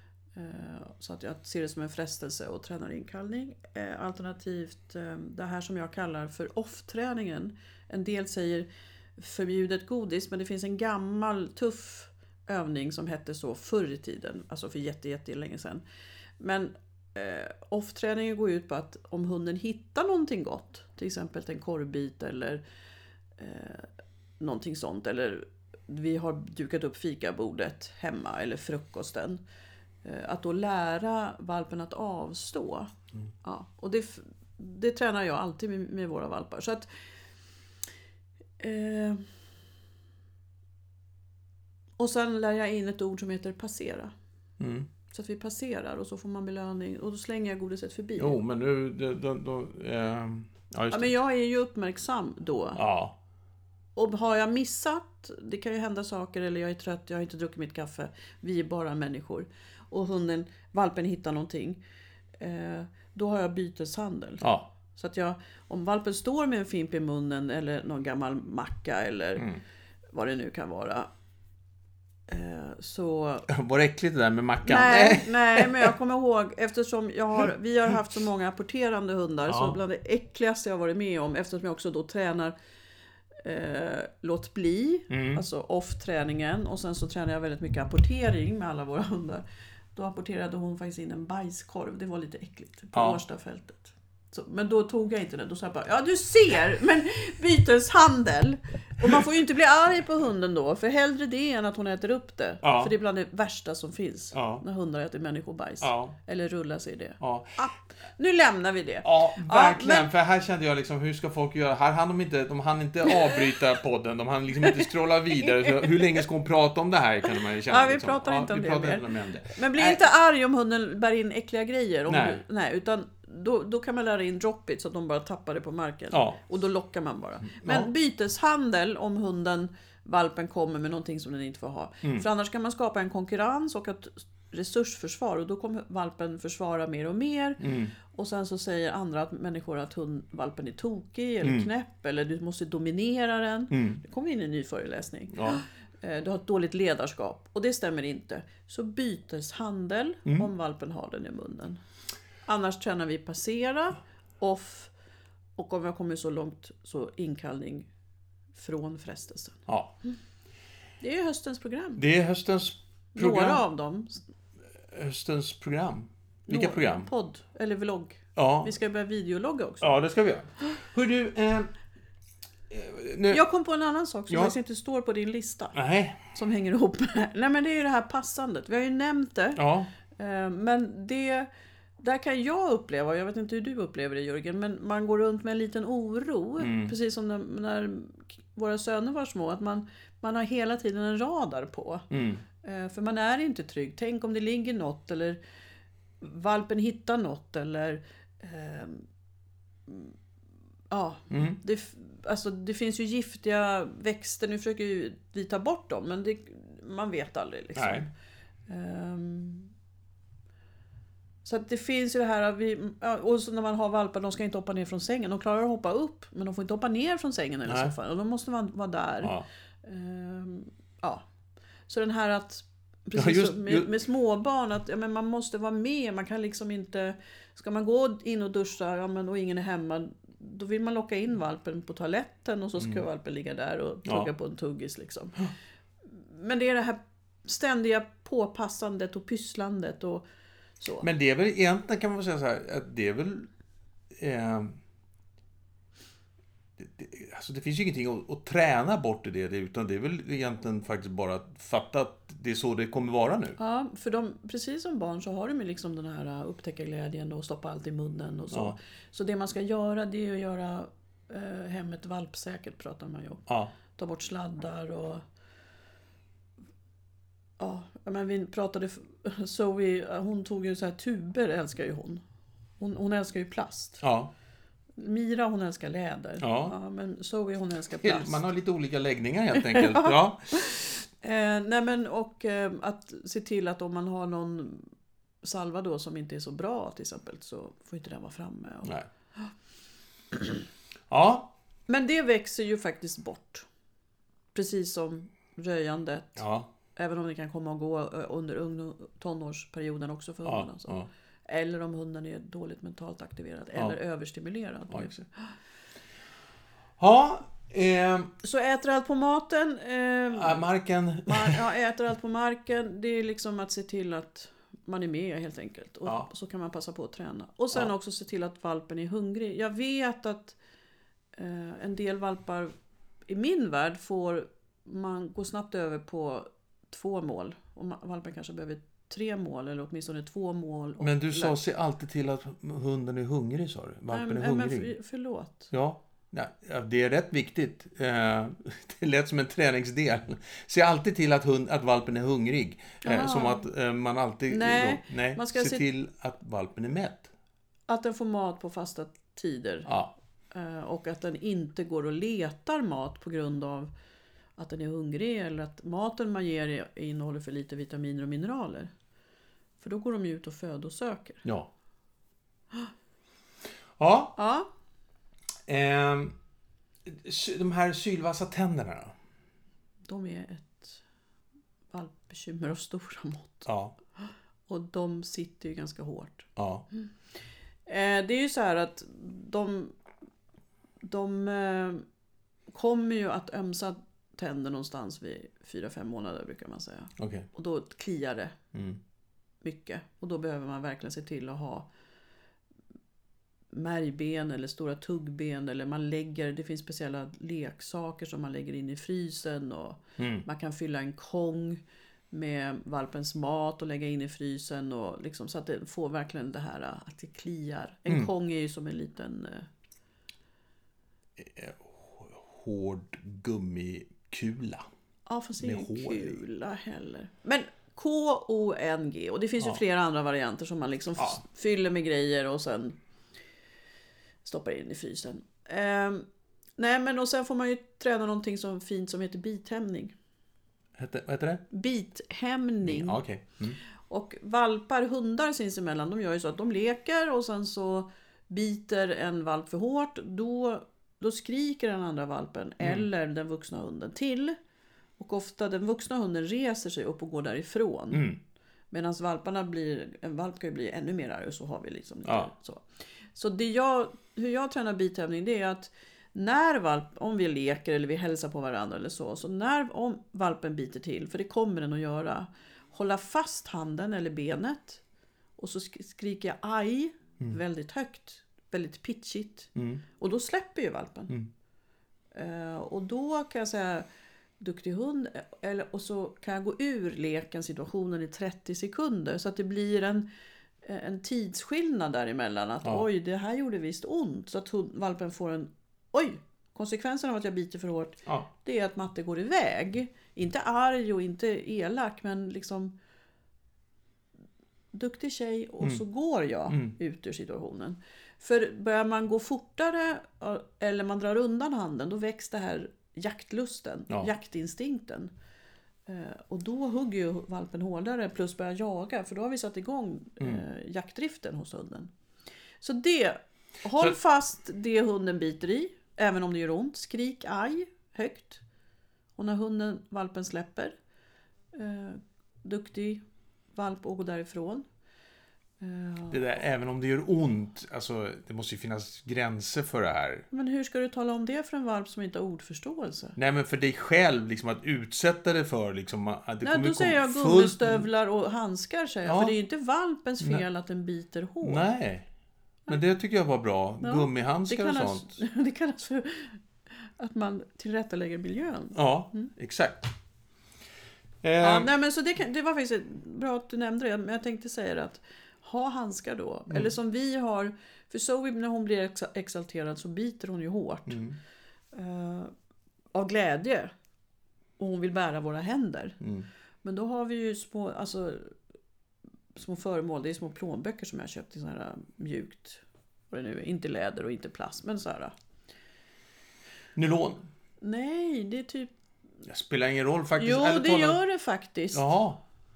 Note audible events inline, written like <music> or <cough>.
Eh, Så att jag ser det som en frestelse och tränar inkallning. Eh, Alternativt eh, det här som jag kallar för off-träningen. En del säger förbjudet godis, men det finns en gammal tuff övning som hette så förr i tiden, alltså för jätte, jätte länge sedan. Men eh, off-träningen går ut på att om hunden hittar någonting gott, till exempel en korvbit eller eh, någonting sånt. Eller vi har dukat upp fikabordet hemma eller frukosten. Eh, Att då lära valpen att avstå. Mm. Ja, och det, f- det tränar jag alltid med, med våra valpar. Så att, eh, och sen lär jag in ett ord som heter passera. Mm. Så att vi passerar och så får man belöning och då slänger jag godiset förbi. Jo, men nu... Då, då, då, ehm, ja, just Ja, det. men jag är ju uppmärksam då. Ja. Och har jag missat, det kan ju hända saker eller jag är trött, jag har inte druckit mitt kaffe. Vi är bara människor. Och hunden, valpen hittar någonting. Eh, då har jag byteshandel. ja. <laughs> Så att jag, om valpen står med en fimp i munnen eller någon gammal macka eller vad det nu kan vara. Eh, så Var äckligt det där med mackan. Nej, nej, men jag kommer ihåg eftersom jag har, vi har haft så många apporterande hundar så Ja. bland det äckligaste jag varit med om eftersom jag också då tränar eh, låt bli, Mm. alltså off-träningen och sen så tränar jag väldigt mycket apportering med alla våra hundar. Då apporterade hon faktiskt in en bajskorv, det var lite äckligt, på Ja. Årstafältet. Så, men då tog jag inte den, då sa jag bara ja du ser, men byteshandel. Och man får ju inte bli arg på hunden då, för hellre det än att hon äter upp det. Ja. För det är bland det värsta som finns. Ja. När hundar äter människobajs. Ja. Eller rullar sig i det. Ja. Ah, nu lämnar vi det. Ja, verkligen. Ja, men- För här kände jag liksom, hur ska folk göra? Här hann de inte, de hann inte <laughs> avbryta podden, de hann liksom inte scrolla vidare. Så hur länge ska hon prata om det här kan man ju känna. Ja, vi liksom. pratar inte om vi det pratar mer. inte mer om det. Men bli Nej. inte arg om hunden bär in äckliga grejer. Om Äh. Nej. Du, nej, utan då, då kan man lära in drop it så att de bara tappar det på marken. Ja. Och då lockar man bara. Men byteshandel om hunden, valpen kommer med någonting som den inte får ha. Mm. För annars kan man skapa en konkurrens och ett resursförsvar och då kommer valpen försvara mer och mer. Mm. Och sen så säger andra att människor att hund, valpen är tokig Mm. eller knäpp eller du måste dominera den. Det kommer in en ny föreläsning. Ja. Eh, Du har ett dåligt ledarskap och det stämmer inte. Så byteshandel Mm. om valpen har den i munnen. Annars tränar vi passera, off och om jag kommer så långt så inkallning från frestelsen. ja. Det är höstens program. Det är höstens Några program. av dem. Höstens program. Vilka Några- program? Podd eller vlogg. Ja. Vi ska börja videologga också. ja, det ska vi <gasps> göra. Hör du, eh, eh, nu... Jag kom på en annan sak som Ja. faktiskt inte står på din lista. Nej, Som hänger ihop <laughs> med det här. Nej men det är ju det här passandet. Vi har ju nämnt det. ja. Eh, Men det, där kan jag uppleva, och jag vet inte hur du upplever det Jörgen, men man går runt med en liten oro. Precis som när, när våra söner var små, att man, man har hela tiden en radar på. Eh, För man är inte trygg. Tänk om det ligger något eller valpen hittar något eller ehm, Ja, Mm. det, f- alltså det finns ju giftiga växter. Nu försöker ju vi ta bort dem, men det, man vet aldrig. Liksom. Nej. Ehm, Så att det finns ju det här att vi, ja, och så när man har valpar, de ska inte hoppa ner från sängen. De klarar att hoppa upp, men de får inte hoppa ner från sängen eller Nej. soffan. Och de måste vara, vara där. Ja. Ehm, ja. Så den här att Precis, just- som med, ju- med småbarn, att ja, men man måste vara med. Man kan liksom inte... Ska man gå in och duscha ja, men, och ingen är hemma, då vill man locka in valpen på toaletten och så ska valpen ligga där och tugga Mm. Ja. på en tuggis. Liksom. Men det är det här ständiga påpassandet och pysslandet och så. Men det är väl egentligen kan man väl säga så här att det är väl... Eh, det, det, alltså det finns ju ingenting att, att träna bort i det utan det är väl egentligen faktiskt bara att fatta att det är så det kommer vara nu. Ja, för de, precis som barn så har de ju liksom den här uh, upptäckarglädjen och stoppa allt i munnen och så. Ja. Så det man ska göra det är att göra eh, hemmet valpsäkert pratar man ju om. Ja, Ta bort sladdar och... Ja, ja, men vi pratade... f- <laughs> Zoe, hon tog ju så här tuber älskar ju hon. Hon, hon älskar ju plast. ja. Mira hon älskar läder. Ja. men Zoe hon älskar plast. Man har lite olika läggningar <laughs> helt enkelt. Ja, Eh, nej men och eh, att se till att om man har någon salva då som inte är så bra till exempel så får inte den vara framme. Och... Nej. ja. Men det växer ju faktiskt bort. Precis som röjandet. ja. Även om det kan komma och gå eh, under ung- tonårsperioden också för ja. hundarna. Så. ja. Eller om hunden är dåligt mentalt aktiverad eller överstimulerad. Ja, eh, Så äter allt på maten. Eh, äh, marken. Man ja, äter allt på marken. Det är liksom att se till att man är med helt enkelt. Och Ja. så kan man passa på att träna. Och sen Ja. också se till att valpen är hungrig. Jag vet att eh, en del valpar i min värld får man går snabbt över på två mål. Och ma- valpen kanske behöver tre mål eller åtminstone två mål. Och Men du sa se alltid till att hunden är hungrig sa du. Nej, Valpen är nej, men hungrig. för- Förlåt. Ja, nej, ja, det är rätt viktigt. Eh, <laughs> Det lät som en träningsdel. Se alltid till att, hund, att valpen är hungrig. Eh, Ah. Som att eh, man alltid... Nej, då, nej man ska se se- till att valpen är mätt. Att den får mat på fasta tider. Ja, Eh, Och att den inte går och letar mat på grund av att den är hungrig eller att maten man ger är- innehåller för lite vitaminer och mineraler. För då går de ju ut och föder och söker. ja. Ja, Ja, Ehm, sy- de här sylvassa tänderna då? de är ett valpbekymmer av stora mått. Ja. Och de sitter ju ganska hårt. Ja. Eh, Det är ju så här att de, de eh, kommer ju att ömsa tänder någonstans vid 4-5 månader brukar man säga. Okej. Och då kliar det. Mm. mycket. Och då behöver man verkligen se till att ha märgben eller stora tuggben eller man lägger, det finns speciella leksaker som man lägger in i frysen och Mm. man kan fylla en kong med valpens mat och lägga in i frysen och liksom så att det får verkligen det här att det kliar. En Mm. kong är ju som en liten eh, Hård gummikula. Ja, fast det är Med ingen hål i. kula heller. Men K-O-N-G. Och det finns ju flera andra varianter som man liksom f- Ja. fyller med grejer och sen stoppar in i frysen. Ehm, nej, men och sen får man ju träna någonting som fint som heter bithämning. Hette, vad heter det? Bithämning. Ja, okej. Mm. Och valpar, hundar sinsemellan, de gör ju så att de leker och sen så biter en valp för hårt. Då, då skriker den andra valpen Mm. eller den vuxna hunden till. Och ofta den vuxna hunden reser sig upp och går därifrån. Mm. Medan valparna blir, en valp kan ju bli ännu mer arg och så har vi liksom lite Ja. så. Så det jag, hur jag tränar bitävling det är att när valp, om vi leker eller vi hälsar på varandra eller så, så när om valpen biter till, för det kommer den att göra, hålla fast handen eller benet och så sk- skriker jag aj väldigt högt, väldigt pitchigt. Mm. Och då släpper ju valpen. Eh, och då kan jag säga duktig hund eh, eller, och så kan jag gå ur leken situationen i 30 sekunder så att det blir en, eh, en tidsskillnad däremellan. Att Ja. oj, det här gjorde visst ont. Så att hund, valpen får en oj, konsekvensen av att jag biter för hårt Ja. det är att matte går iväg. Inte arg och inte elak men liksom duktig tjej och så går jag ut ur situationen. För börjar man gå fortare eller man drar undan handen då väcks det här jaktlusten, Ja. jaktinstinkten. Eh, Och då hugger ju valpen hårdare plus börjar jaga för då har vi satt igång eh, jaktdriften hos hunden. Så det, håll Så- fast det hunden biter i, även om det gör ont. Skrik aj högt. Och när hunden, valpen släpper, eh, duktig valp och gå därifrån. Eh, Det där, även om det gör ont, alltså det måste ju finnas gränser för det här. men hur ska du tala om det för en valp som inte har ordförståelse? Nej men för dig själv, liksom att utsätta dig för liksom att det Nej, kommer då säger jag komma fullt- gummistövlar och handskar säger jag. Ja. För det är ju inte valpens fel att den biter hårt. Nej. Men det tycker jag var bra. Ja, det, Gummihandskar och kallas, sånt. <laughs> det kallas för att man tillrättalägger miljön. Ja, exakt. Eh, Mm. Ja, nej, men så det, kan, det var faktiskt ett- bra att du nämnde det, men jag tänkte säga det att ha handskar då. Mm. Eller som vi har, för Zoe när hon blir exa- exalterad så biter hon ju hårt. Mm. Eh, av glädje. Och hon vill bära våra händer. Mm. Men då har vi ju små, alltså, små föremål. Det är små plånböcker som jag har köpt i sån här mjukt. Vad det nu är. Inte läder och inte plast. Men så här. Nylon. Nej, det är typ... Det spelar ingen roll faktiskt. Jo, Ärligt det talat. gör det faktiskt. Jaha.